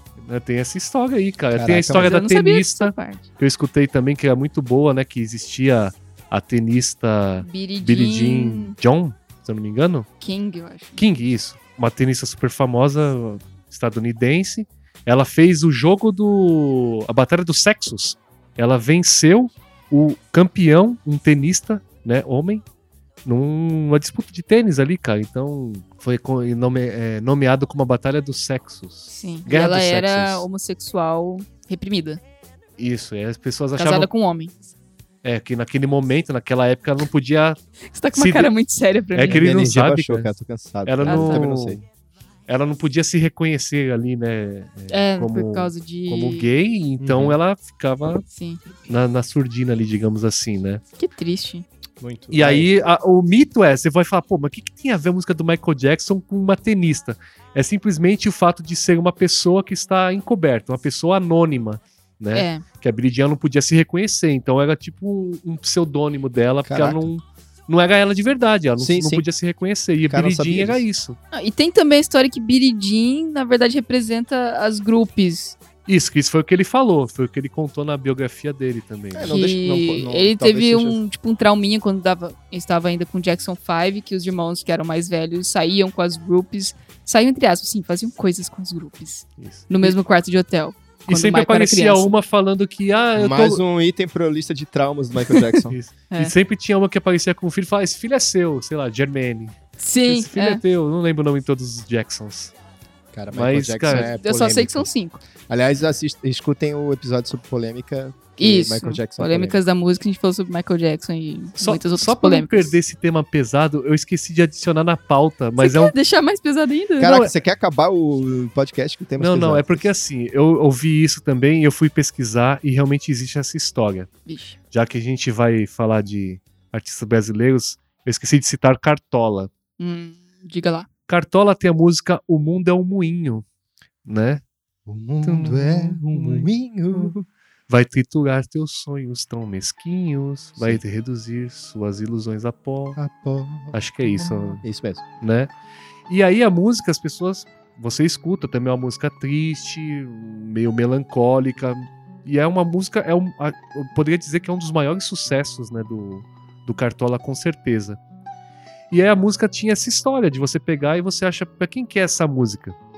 Né, Tem essa história aí, cara. Caraca, Tem a história mas eu da não sabia tenista, dessa parte. que eu escutei também, que é muito boa, né? Que existia a tenista Billie Biridin Jean John, se eu não me engano. King, eu acho. King, isso. Uma tenista super famosa estadunidense. Ela fez o jogo do. A Batalha dos Sexos. Ela venceu o campeão, um tenista, né? Homem, numa disputa de tênis ali, cara. Então foi co- nome- é, nomeado como a Batalha dos Sexos. Sim. E Guerra ela dos era Sexos. homossexual reprimida. Isso, e as pessoas achavam Casada com um homem. é, que naquele momento, naquela época, ela não podia. Você tá com uma Se- cara muito séria pra É mim. que ele Minha não energia sabe, baixou, cara. cara. Tô cansado. Ela Ah, não. tá. Também não sei. Ela não podia se reconhecer ali, né? É, como- por causa de. Como gay, então Uhum. ela ficava Sim. na, na surdina ali, digamos assim, né? Que triste. Muito. E aí, a- o mito é, você vai falar, pô, mas o que, que tem a ver a música do Michael Jackson com uma tenista? É simplesmente o fato de ser uma pessoa que está encoberta, uma pessoa anônima, né? É. Que a Billie Jean não podia se reconhecer, então era tipo um, um pseudônimo dela, Caraca. porque ela não... Não era ela de verdade, ela não, Sim, não sim. podia se reconhecer. E a Cara, não Billie Jean sabia era disso. isso. Ah, E tem também a história que Biridim, na verdade, representa as grupos. Isso, que isso foi o que ele falou, foi o que ele contou na biografia dele também. É, né? não deixa- não- que não- ele talvez teve seja- um, tipo, um trauminha quando dava, estava ainda com Jackson 5, que os irmãos que eram mais velhos saíam com as grupos. Saíam entre aspas, sim, faziam coisas com as grupos. Isso. No mesmo quarto de hotel. E quando o sempre Michael era aparecia criança. uma falando que, ah, eu tô... Mais um item pra lista de traumas do Michael Jackson. Isso. É. E sempre tinha uma que aparecia com o filho e falava: Esse filho é seu, sei lá, Germaine. Sim, Esse filho é. é. teu. Não lembro o nome de todos os Jacksons. Cara, Michael Mas, Jackson cara, é eu só sei que polêmico. são cinco. Aliás, assist- escutem o episódio sobre polêmica. que Isso. Michael Jackson é polêmicas da música, a gente falou sobre Michael Jackson e Só, muitas outras só pra não polêmicas. perder esse tema pesado, eu esqueci de adicionar na pauta, mas Você é um. quer deixar mais pesado ainda? Caraca, Não, é- você quer acabar o podcast que temos Não, não, é porque assim, eu ouvi isso também e eu fui pesquisar e realmente existe essa história. Vixe. Já que a gente vai falar de artistas brasileiros, eu esqueci de citar Cartola. Hum, diga lá. Cartola tem a música O Mundo é um Moinho, né? O mundo é um moinho. Vai triturar teus sonhos tão mesquinhos, vai te reduzir suas ilusões a pó. a pó. Acho que é isso, Isso mesmo. né? E aí a música, as pessoas, você escuta também é uma música triste, meio melancólica, e é uma música, é um, a- eu poderia dizer que é um dos maiores sucessos, né, do, do Cartola com certeza. E aí a música tinha essa história de você pegar e você acha pra quem que é essa música?